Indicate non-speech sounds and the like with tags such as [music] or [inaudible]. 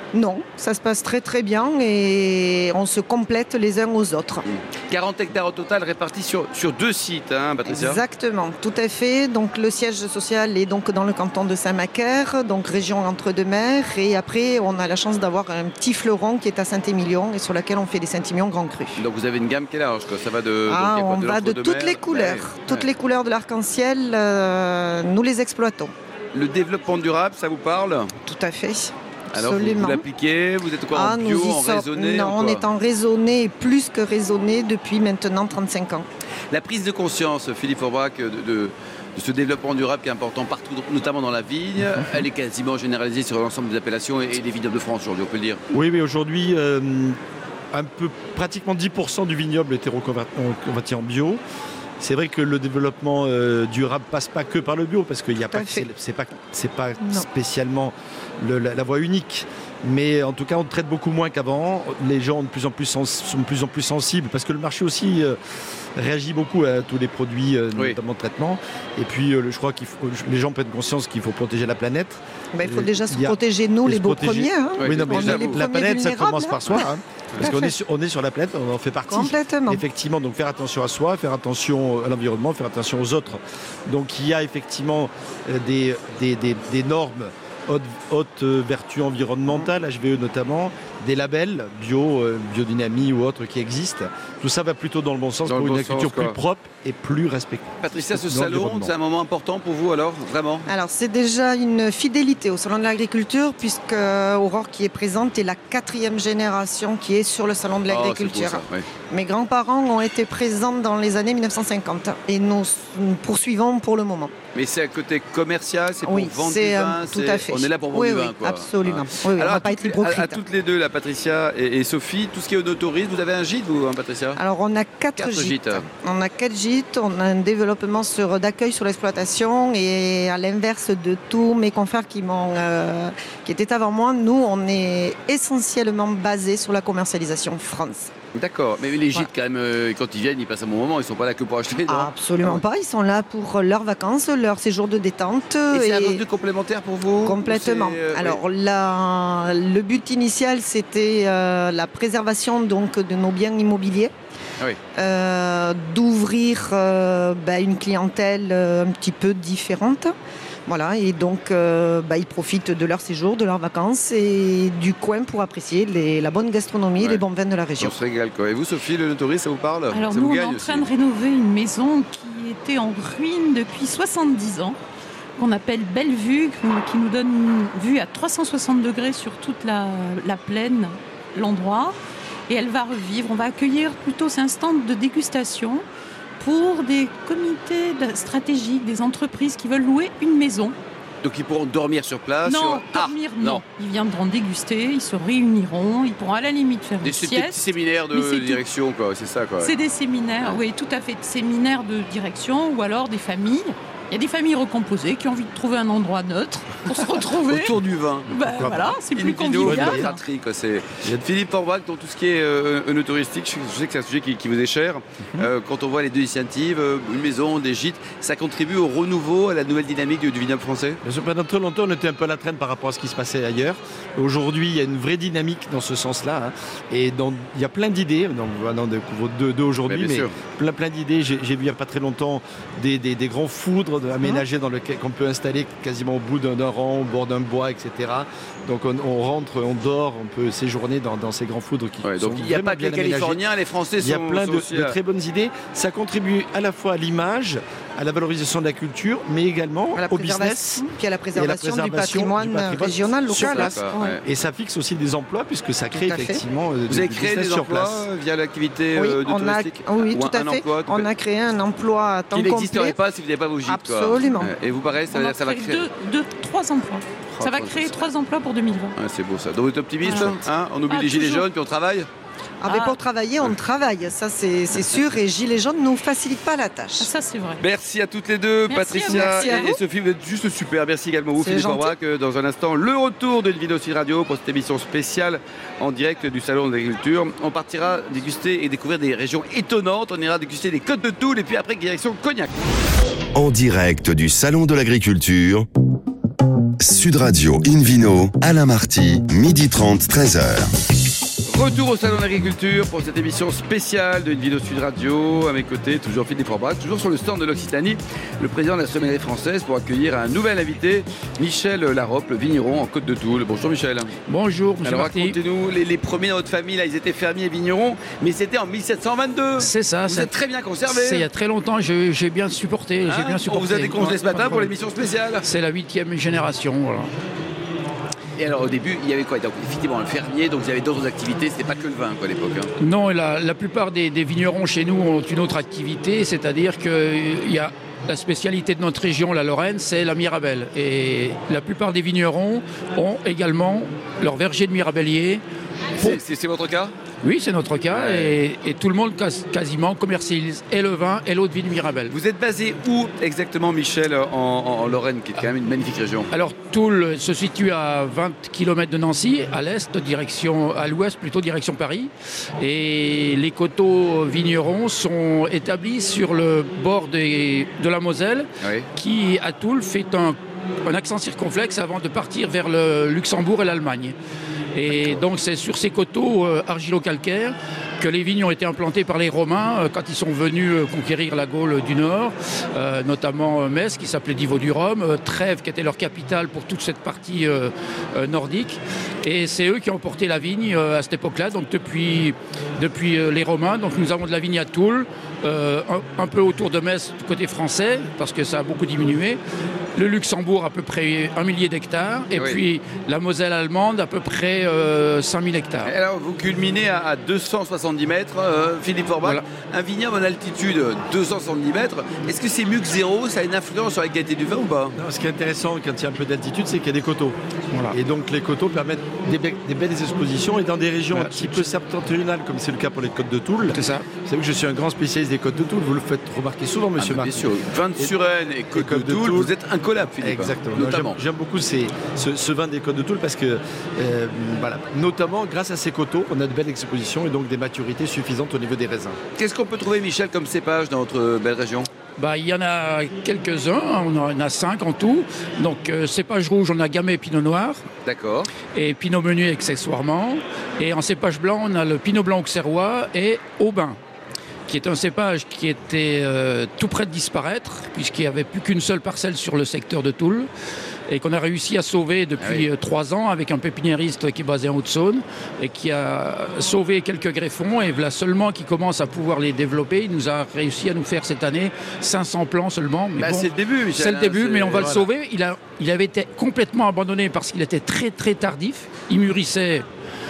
Non, ça se passe très très bien et on se complète les uns aux autres. 40 hectares au total répartis sur, sur deux sites, hein, Patricia Exactement, tout à fait. Donc le siège social est donc dans le canton de Saint-Macaire, donc région Entre-deux-Mers. Et après, on a la chance d'avoir un petit fleuron qui est à Saint-Émilion et sur laquelle on fait des Saint-Émilion Grand Cru. Donc, vous avez une gamme qui est large, quoi. Ça va de. Ah, Euh, donc, il y a quoi, on va de toutes l'entre-deux-mer les couleurs, Ouais, toutes ouais. les couleurs de l'arc-en-ciel, euh, nous les exploitons. Le développement durable, ça vous parle Tout à fait, Alors, vous- vous, absolument. l'appliquez Vous êtes quoi Ah, En nous bio, y en sommes. raisonné Non, en on quoi est en raisonné et plus que raisonné depuis maintenant 35 ans. La prise de conscience, Philippe Aubrac, de, de- de ce développement durable qui est important partout, notamment dans la [laughs] vigne, elle est quasiment généralisée sur l'ensemble des appellations et, et des vignobles de France aujourd'hui, on peut le dire. Oui, oui, aujourd'hui, euh, un peu, pratiquement 10% du vignoble était reconverti en bio. C'est vrai que le développement euh, durable passe pas que par le bio, parce qu'il n'y a Tout à pas, que- fait. c'est c'est pas, c'est pas Non. spécialement le- la, la voie unique. Mais en tout cas, on traite beaucoup moins qu'avant. Les gens ont de plus en plus sens- sont de plus en plus sensibles, parce que le marché aussi euh, réagit beaucoup à tous les produits, euh, Oui. notamment de traitement. Et puis, euh, le- je crois qu'il faut- les gens prennent conscience qu'il faut protéger la planète. Ben, il faut Et déjà se il y a- protéger, nous, et les se beaux protéger. premiers. hein. Ouais, Oui, non, on mais est la, les la premiers planète, ça vulnérables, commence hein. par soi. hein. parce qu'on est, sur- on est sur la planète, on en fait partie. Complètement. Effectivement, donc faire attention à soi, faire attention à l'environnement, faire attention aux autres. Donc il y a effectivement euh, des, des, des- des normes haute, haute euh, vertu Mm. environnementale, HVE notamment, des labels bio, euh, biodynamie ou autres qui existent. Tout ça va plutôt dans le bon sens Dans pour le une bon agriculture sens, quoi. plus propre et plus respectée. Patricia, ce Dans salon, l'environnement. c'est un moment important pour vous alors, vraiment Alors, c'est déjà une fidélité au Salon de l'Agriculture, puisque euh, Aurore qui est présente est la quatrième génération qui est sur le Salon de Oh, c'est beau, l'Agriculture. ça, ouais. Mes grands-parents ont été présents dans les années 1950 et nous s- nous poursuivons pour le moment. Mais c'est à côté commercial, c'est pour oui, vendre du c'est euh, vin. tout c'est- à fait. On est là pour vendre oui, du oui, vin. quoi. Absolument. Ouais. Oui, oui, on Alors, ne à va pas toutes être les- à- hypocrite. à, toutes les deux, la Patricia et, et Sophie, tout ce qui est autorise, vous avez un gîte, vous, hein, Patricia Alors, on a quatre, Quatre Ah, gîtes. gîtes. euh, On a quatre gîtes, on a un développement sur- d'accueil sur l'exploitation et à l'inverse de tous mes confrères qui, m'ont, euh, qui étaient avant moi, nous, on est essentiellement basé sur la commercialisation France. D'accord. Mais les gîtes, quand même, euh, quand ils viennent, ils passent un bon moment. Ils sont pas là que pour acheter. non Ah, absolument pas. Ils sont là pour leurs vacances, leur séjour de détente. Et c'est un et- revenu complémentaire pour vous Complètement. C'est, euh, Alors oui. la- le but initial, c'était euh, la préservation donc de nos biens immobiliers, Ah oui. Euh, d'ouvrir euh, bah, une clientèle euh, un petit peu différente. Voilà, et donc euh, bah, ils profitent de leur séjour, de leurs vacances et du coin pour apprécier les- la bonne gastronomie et Ouais. les bons vins de la région. on se régale quoi. Et vous, Sophie, le tourisme, ça vous parle Alors Ça nous, vous on est gagne en aussi. hein. train de rénover une maison qui était en ruine depuis 70 ans, qu'on appelle Belle Vue, qui nous donne une vue à 360 degrés sur toute la, la plaine, l'endroit. Et elle va revivre. On va accueillir plutôt c'est un stand de dégustation pour des comités de- stratégiques, des entreprises qui veulent louer une maison. Donc ils pourront dormir sur place non, sur... Ah, dormir, non. non. Ils viendront déguster, ils se réuniront, ils pourront à la limite faire Des une c'est des petits sieste. séminaires Mais de c'est tout. direction, quoi. C'est ça, quoi. C'est des séminaires, oui, tout à fait, des séminaires de direction ou alors des familles. Il y a des familles recomposées qui ont envie de trouver un endroit neutre pour [laughs] se retrouver. Autour du vin. Bah, Pourquoi pas. voilà, c'est plus Une vidéo, convivial. une fratrie, quoi. C'est Philippe Forbach, dans tout ce qui est euh, euh, touristique, je je sais que c'est un sujet qui, qui vous est cher. Euh, quand on voit les deux initiatives, euh, une maison, des gîtes, ça contribue au renouveau, à la nouvelle dynamique du, du vignoble français Bien sûr, Pendant très longtemps, on était un peu à la traîne par rapport à ce qui se passait ailleurs. Aujourd'hui, il y a une vraie dynamique dans ce sens-là. hein. Et dans- il y a plein d'idées. Donc, voilà, on découvre deux, deux aujourd'hui, Ouais, mais, bien sûr. plein, plein d'idées. J'ai j'ai vu il n'y a pas très longtemps des, des- des grands foudres de- Ah. aménagés dans lequel qu'on peut installer quasiment au bout d'un d'un rang, au bord d'un bois, etc. Donc on, on rentre, on dort, on peut séjourner dans, dans ces grands foudres qui Ouais, sont Donc il n'y a vraiment pas que bien les aménagés. Californiens, les Français sont Il y a plein sont de, aussi euh, de à- très bonnes idées. Ça contribue à la fois à l'image, à la valorisation de la culture, mais également À la au préservation, business. puis à la préservation, préservation du, patrimoine du patrimoine régional, sur local. place, quoi, Ouais. ouais. Et ça fixe aussi des emplois puisque ça crée à fait. effectivement euh, Vous du avez créé business des sur emplois place. via l'activité Oui, euh, de on a, touristique oui, Ou tout un- à un fait. emploi, tout on a créé un emploi à temps qui complet. n'existerait pas si vous n'aviez pas vos gîtes. quoi. Absolument. Ouais. Et vous pareil, ça, On en ça va crée créer. deux, deux- trois emplois. Oh, ça va trois créer emplois. trois emplois pour 2020. Ouais, c'est beau ça. Donc vous êtes optimiste, Ah, hein on oublie Ah, les gilets toujours. jaunes, puis on travaille. Ah, mais Ah. pour travailler, on travaille, ça c'est c'est sûr, et Gilets jaunes ne nous facilite pas la tâche. Ah, ça, c'est vrai. Merci à toutes les deux, Merci Patricia à vous. Merci à et, vous. et Sophie, vous êtes juste super. Merci également à vous, C'est Philippe gentil. Orbach. Euh, Dans un instant, le retour de Vidéo Sud Radio pour cette émission spéciale en direct du Salon de l'Agriculture. On partira déguster et découvrir des régions étonnantes. On ira déguster les Côtes de Toul et puis après, direction Cognac. En direct du Salon de l'Agriculture, Sud Radio Invino, Alain Marty, midi 30, 13h. Retour au Salon de l'Agriculture pour cette émission spéciale de Une Vidéo Sud Radio. À mes côtés, toujours Philippe Forbach, toujours sur le stand de l'Occitanie, le président de la Sommellerie française pour accueillir un nouvel invité, Michel Larope, le vigneron en Côte de Toul. Bonjour Michel. Bonjour, monsieur Alors Marty. racontez-nous, les, les premiers dans votre famille, là, ils étaient fermiers et vignerons, mais c'était en 1722. C'est ça, Vous c'est- êtes très bien c'est il y conservé. Hein a très longtemps, j'ai j'ai bien supporté. j'ai bien on supporté. vous a décongelé ce Ouais, matin pas de pour problème. l'émission spéciale. C'est la huitième génération. voilà. Et alors au début, il y avait quoi Donc, Effectivement, le fermier, donc vous avez d'autres activités, c'était pas que le vin quoi, à l'époque. hein. Non, la, la plupart des, des vignerons chez nous ont une autre activité, c'est-à-dire que euh, il y a la spécialité de notre région, la Lorraine, c'est la Mirabelle. Et la plupart des vignerons ont également leur verger de Mirabellier. Pour- C'est- C'est c'est votre cas Oui, c'est notre cas. Ouais. Et, et tout le monde quas- quasiment commercialise et le vin et l'eau de vie de Mirabelle. Vous êtes basé où exactement, Michel, en, en- en Lorraine, qui est quand même une magnifique région Alors Toul se situe à 20 km de Nancy, à l'est, direction à l'ouest plutôt direction Paris. Et les coteaux vignerons sont établis sur le bord des- de la Moselle, Oui. qui à Toul fait un, un accent circonflexe avant de partir vers le Luxembourg et l'Allemagne. Et donc c'est sur ces coteaux euh, argilo-calcaires que les vignes ont été implantées par les Romains euh, quand ils sont venus euh, conquérir la Gaule du Nord, euh, notamment euh, Metz qui s'appelait Divo du Rhum, euh, Trèves qui était leur capitale pour toute cette partie euh, euh, nordique. Et c'est eux qui ont porté la vigne euh, à cette époque-là, donc depuis, depuis euh, les Romains. Donc nous avons de la vigne à Toul, euh, un, un peu autour de Metz du côté français, parce que ça a beaucoup diminué. Le Luxembourg à peu près un millier d'hectares, et Oui. puis la Moselle allemande à peu près euh, 5000 hectares. Alors, vous culminez à, à 270 mètres, euh, Philippe Forbach. Voilà. Un vignoble en altitude, euh, 270 mètres. Est-ce que c'est mieux que zéro Ça a une influence sur la qualité du vin ou pas Non, ce qui est intéressant quand il y a un peu d'altitude, c'est qu'il y a des coteaux. Voilà. Et donc les coteaux permettent des, be- des belles expositions et dans des régions Voilà. un petit peu septentrionales, comme c'est le cas pour les côtes de Toul. C'est ça. Vous savez que je suis un grand spécialiste des côtes de Toul, vous le faites remarquer souvent, monsieur Ah, mais Marc. Bien sûr, Vin de Suresnes et Côte de Côte de Toul, Toul. vous êtes collabs, Philippe. Exactement. Notamment. J'aime- J'aime beaucoup ces- ce, ce vin des Côtes de Toul parce que, euh, voilà, notamment grâce à ces coteaux, on a de belles expositions et donc des maturités suffisantes au niveau des raisins. Qu'est-ce qu'on peut trouver, Michel, comme cépage dans notre belle région Bah, il y en a quelques-uns, on en a cinq en tout. Donc, euh, cépage rouge, on a Gamay Pinot Noir D'accord. et Pinot Meunier accessoirement. Et en cépage blanc, on a le Pinot Blanc auxerrois et Aubin, qui est un cépage qui était euh, tout près de disparaître, puisqu'il n'y avait plus qu'une seule parcelle sur le secteur de Toul, et qu'on a réussi à sauver depuis Ah oui. euh, trois ans avec un pépiniériste qui est basé en Haute-Saône, et qui a sauvé quelques greffons, et voilà seulement qui commence à pouvoir les développer. Il nous a réussi à nous faire cette année 500 plants seulement. mais Bah, bon, c'est le début, Michel. c'est le hein, début, c'est- mais on va le voilà. sauver. Il, a, il avait été complètement abandonné parce qu'il était très très tardif. Il mûrissait